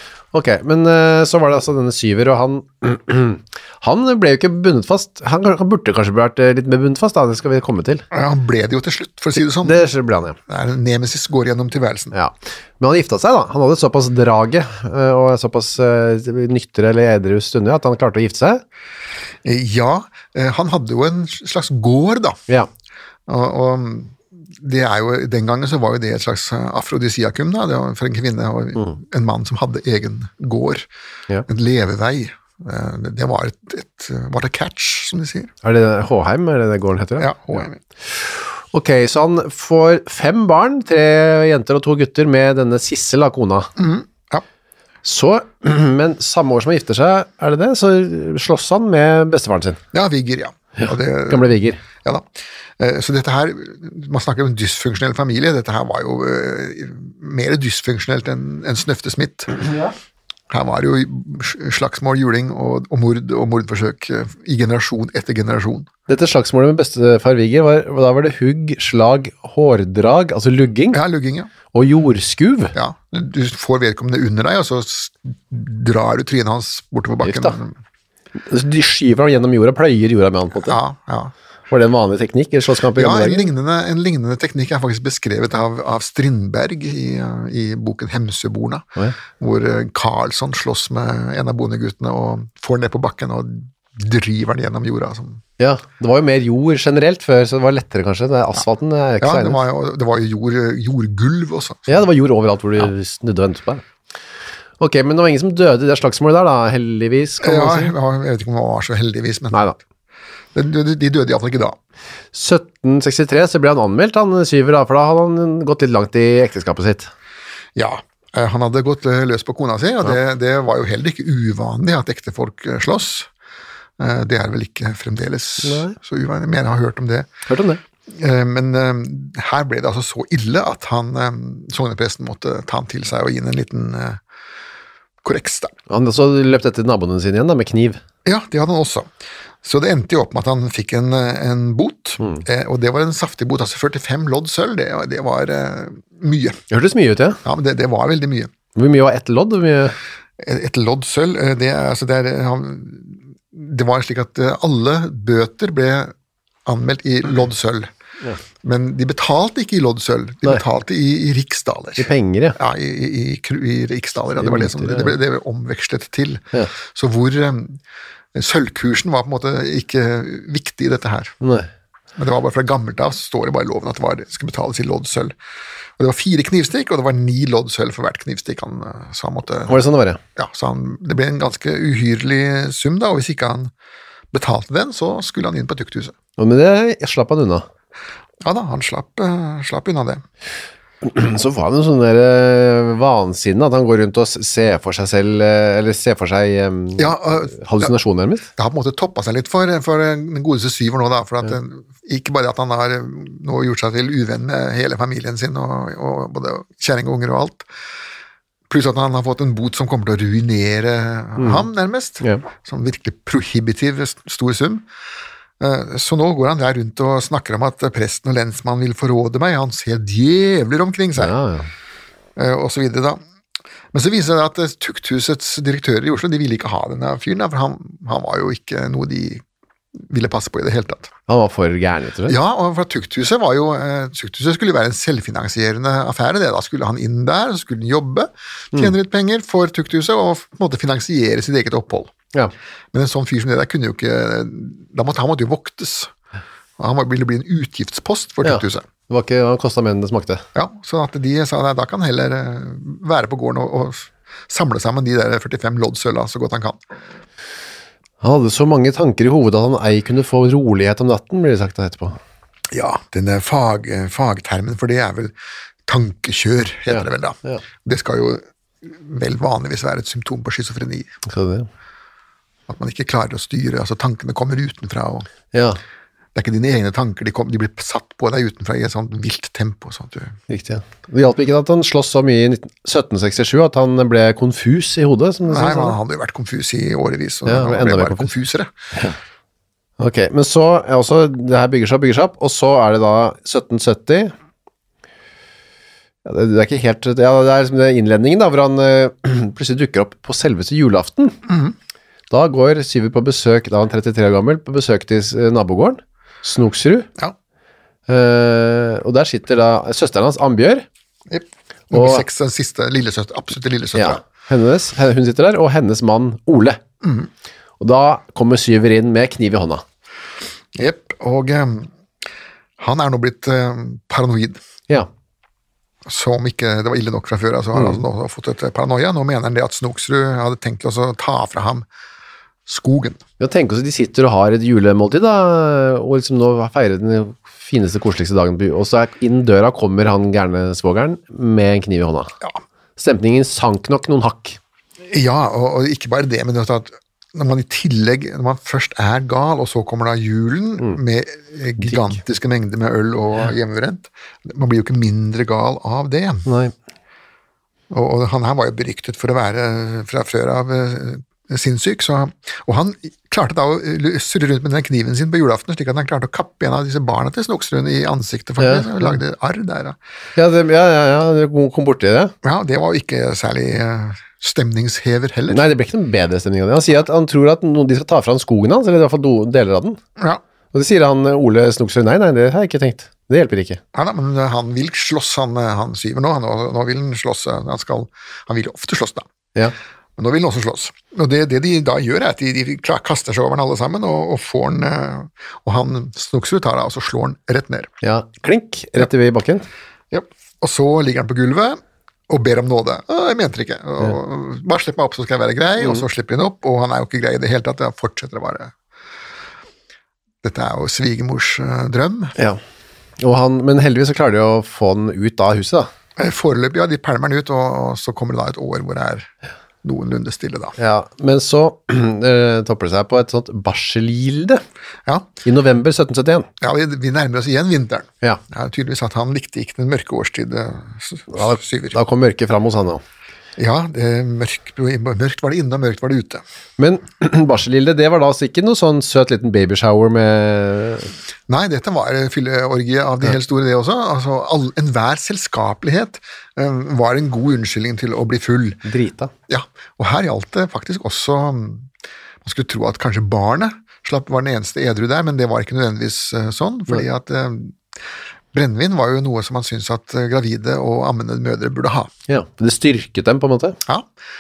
Ok, men eh, så var det altså denne syver, og han, han ble jo ikke bundet fast. Han, han burde kanskje vært eh, litt mer bundet fast, da. det skal vi komme til. Ja, han ble det jo til slutt, for å si det sånn. Det ble han, ja. Det er en nemesis går gjennom tilværelsen. ja. Men han gifta seg da, han hadde såpass draget eh, og såpass eh, nyktre eller edre stunder at han klarte å gifte seg. Eh, Ja, eh, han hadde jo en slags gård, da. Ja, Og, og det er jo, den gangen så var jo det et slags eh, afrodisiakum, da. Det var for en kvinne og en mann som hadde egen gård. Ja. En levevei. Eh, Det det var et, et var det catch, som de sier. er det Håheim, er det det gården heter? Ja, HM. Ok, så han får fem barn, tre jenter og to gutter, med denne Sissel, da, kona. Mm. ja. Så, men samme år som han gifter seg, er det det, så slåss han med bestefaren sin. ja Vigger, ja. Og det, Gamle Vigger. ja da. Eh, Så dette her, man snakker om en dysfunksjonell familie, dette her var jo eh, mer dysfunksjonelt enn enn snøftesmitt. Her var det jo sl- slagsmål, juling og, og mord og mordforsøk eh, i generasjon etter generasjon. Dette slagsmålet med bestefar Vigger, var, da var det hugg, slag, hårdrag, altså lugging, Ja, lugging, ja. og jordskuv. ja, du får vedkommende under deg, og så s- drar du trynet hans bortover Gift, bakken. da. De skyver ham gjennom jorda, pløyer jorda med han på en måte. Ja, ja. Var det en vanlig teknikk i slåsskamp i ja gamle en, dager? lignende, en lignende teknikk er faktisk beskrevet av, av Strindberg i, uh, i boken 'Hemseborna', Å ja. hvor uh, Karlsson slåss med en av bondeguttene og får den ned på bakken og driver den gjennom jorda. Som, Ja, det var jo mer jord generelt før, så det var lettere kanskje. Det er asfalten det er ikke ja, så egnet. det var jo, det var jo jord, jordgulv også. Ja, det var jord overalt hvor du snudde og ventet på deg. Ok, men det var ingen som døde i det slagsmålet der, da, heldigvis. Kan Ja, man jeg si. vet ikke om han var så heldigvis, men Nei da. de, de, de døde iallfall ikke da. 1763 så ble han anmeldt, han syver, da, for da hadde han gått litt langt i ekteskapet sitt. Ja, eh, han hadde gått eh, løs på kona si, og det, det var jo heller ikke uvanlig at ektefolk eh, slåss. Eh, Det er vel ikke fremdeles Nei. så uvanlig, men jeg har hørt om det. Hørte om det? Eh, Men eh, her ble det altså så ille at han, eh, sognepresten måtte ta han til seg og gi han en liten eh, korreks. da. Han så løpt etter naboene sine igjen da, med kniv. Ja, det hadde han også. Så det endte jo opp med at han fikk en, eh, en bot, eh, og det var en saftig bot. Altså 45 lodd sølv, det, det var eh, mye. Det hørtes mye ut, ja. Ja, men det, det var veldig mye. Hvor mye var ett lodd? Hvor mye... Et et lodd sølv eh, det, er- altså det, er, eh, han- det var slik at eh, alle bøter ble anmeldt i lodd sølv. Men de betalte ikke i lodd sølv, de Nei. betalte i, i riksdaler. I penger, ja. Ja, i, i, i, kru- i riksdaler. Ja, det, var det, som, mynter, ja. det, ble, det ble omvekslet til. Så hvor eh, Sølvkursen var på en måte ikke viktig i dette her. Nei. Men det var bare fra gammelt av så står det bare i loven at det var, skulle betales i lodd sølv. Og det var fire knivstikk, og det var ni lodd sølv for hvert knivstikk han, eh, så han måtte Var det sånn det var, ja? ja, så han, det ble en ganske uhyrlig sum, da, og hvis ikke han betalte den, så skulle han inn på tukthuset. Og Men det slapp han unna. Ja da, han slapp, eh, slapp unna det. Så var det noe sånn der eh, vansinne, at han går rundt og s- ser for seg selv, eh, eller ser for seg um, Ja, eh, det, hallusinasjon nærmest. det har på en måte toppa seg litt for, for eh, den godeste syver nå, da. For at, eh, ikke bare at han har eh, nå gjort seg til uvenn med hele familien sin, og, og både kjerring og unger og alt. Pluss at han har fått en bot som kommer til å ruinere ham, nærmest. Ja. Som virkelig prohibitiv st- stor sum. Eh, Så nå går han der rundt og snakker om at presten og lensmannen vil forråde meg, han ser djevler omkring seg, Ja, ja. eh, og så videre da. Men så viser det seg at eh, tukthusets direktører i Oslo de ville ikke ha denne fyren, da, for han, han var jo ikke noe de ville passe på i det hele tatt. Han var for gæren, rett og slett. Ja, og for tukthuset var jo eh, Tukthuset skulle jo være en selvfinansierende affære. Det. Da skulle han inn der, så skulle han jobbe, tjene litt penger for tukthuset og på en måte finansiere sitt eget opphold. Ja. Men en sånn fyr som det der kunne jo ikke da måtte, Han måtte jo voktes. Han var- ville bli en utgiftspost for Ja. tukthuset. Det var ikke, han kostet mer enn det smakte. Ja, så at de sa nei, da kan han heller eh, være på gården og, og samle sammen de der 45 loddsøla så godt han kan. Han hadde så mange tanker i hovedet at han ei kunne få rolighet om natten, blir det sagt da etterpå. Ja, den der fag, eh, fagtermen, for det er vel tankekjør, heter Ja, det vel da. ja. Det skal jo vel vanligvis være et symptom på schizofreni. Skal det? At man ikke klarer å styre, altså tankene kommer utenfra. Og Ja. Det er ikke dine egne tanker, de, kom, de blir satt på deg utenfra i et sånt vilt tempo. Sånn at du, Riktig, ja. Det hjalp ikke at han sloss så mye i 19- 1767 at han ble konfus i hodet. Som det nei, sies. man hadde jo vært konfus i årevis, og Ja, man enda ble mer bare konfusere. Ok, men så er også, det her bygger seg opp, bygger seg opp, og så er det da 1770. Ja, det, det er ikke helt, ja, det er liksom det innledningen da, hvor han eh, plutselig dukker opp på selveste julaften. Da går Sivert på besøk, da er han 33 år gammel, på besøk til eh, nabogården, Snoksrud, Ja. eh, og der sitter da søsteren hans, Ambjør, Jep. Nummer Og- seks, den siste lillesøster, absolutte ja, lillesøstera. hennes, hen- hun sitter der, og hennes mann, Ole. Og da kommer Syver inn med kniv i hånda. Jep, og em, han er nå blitt em, paranoid. Ja, Som ikke det var ille nok fra før, altså, har han altså nå fått et paranoia. Nå mener han det at Snoksrud hadde tenkt til å ta fra ham skogen. Ja, tenk oss at de sitter og har et julemåltid da, og liksom nå feirer den fineste, koseligste dagen, på- og så er, inn døra kommer han gærne svogeren med en kniv i hånda. Ja, Stemningen sank nok noen hakk. ja og, og ikke bare det, men det at når man i tillegg, når man først er gal, og så kommer da julen med eh, gigantiske mengder med øl og hjemmebrent, man blir jo ikke mindre gal av det. Nei. Og, og han her var jo beryktet for å være fra før av eh, sinnssyk, så, og han klarte da å eh, surre rundt med den kniven sin på julaften, slik at han klarte å kappe en av disse barna til Snoksrud i ansiktet, faktisk, Ja. og lagde arr der. da. Ja, det, ja, ja, ja, det kom kom borti det. Ja, det var jo ikke særlig eh, stemningshever heller. Nei, det ble ikke noen bedre stemning av det. Han sier at han tror at noen, de skal ta fra han skogen hans, eller i hvert fall do- deler av den. Ja. Og det sier han eh, Ole Snoksrud, nei, nei, det har jeg ikke tenkt. Det hjelper ikke. Nei da, men eh, han vil slåss, han, eh, han syver nå. Han, nå vil han slåss. eh, Han, skal, han vil ofte slåss, da. Ja. Men nå vil han også slåss. Og det, det de da gjør, er at de, de kla- kaster seg over han alle sammen, og, og får han eh, Og han Snoksrud tar av, og så slår han rett ned. Ja, klink, rett i bakken. Ja. Og så ligger han på gulvet og ber om nåde. «Å, Jeg mente det ikke. Og, bare slipp meg opp, så skal jeg være grei. Og Mm. så slipper han opp, og han er jo ikke grei i det hele tatt. Han fortsetter å være Dette er jo svigermors eh, drøm. Ja. Og han, men heldigvis så klarer de å få han ut av huset da. Eh, Foreløpig, ja. De pælmer den ut, og og så kommer det da et år hvor det er noenlunde stille, da. Ja, men så eh, topper det seg på et sånt barselgilde Ja, i november 1771. ja vi, vi nærmer oss igjen vinteren. Ja, Det er tydeligvis at han likte ikke den mørke årstid, eh, s- syver. da kom mørket fram hos han òg. Ja, det, mørkt, mørkt var det inne, og mørkt var det ute. Men barselgilde, det var da altså ikke noe sånn søt liten babyshower med Nei, dette var en fylleorgie av de helt store, det også. Altså, all, enhver selskapelighet eh, var en god unnskyldning til å bli full. drita. Ja, og her gjaldt det faktisk også mm, Man skulle tro at kanskje barnet slapp var den eneste edru der, men det var ikke nødvendigvis eh, sånn. fordi at eh, brennevin var jo noe som man syntes at eh, gravide og ammende mødre burde ha. Ja, Det styrket dem, på en måte? Ja,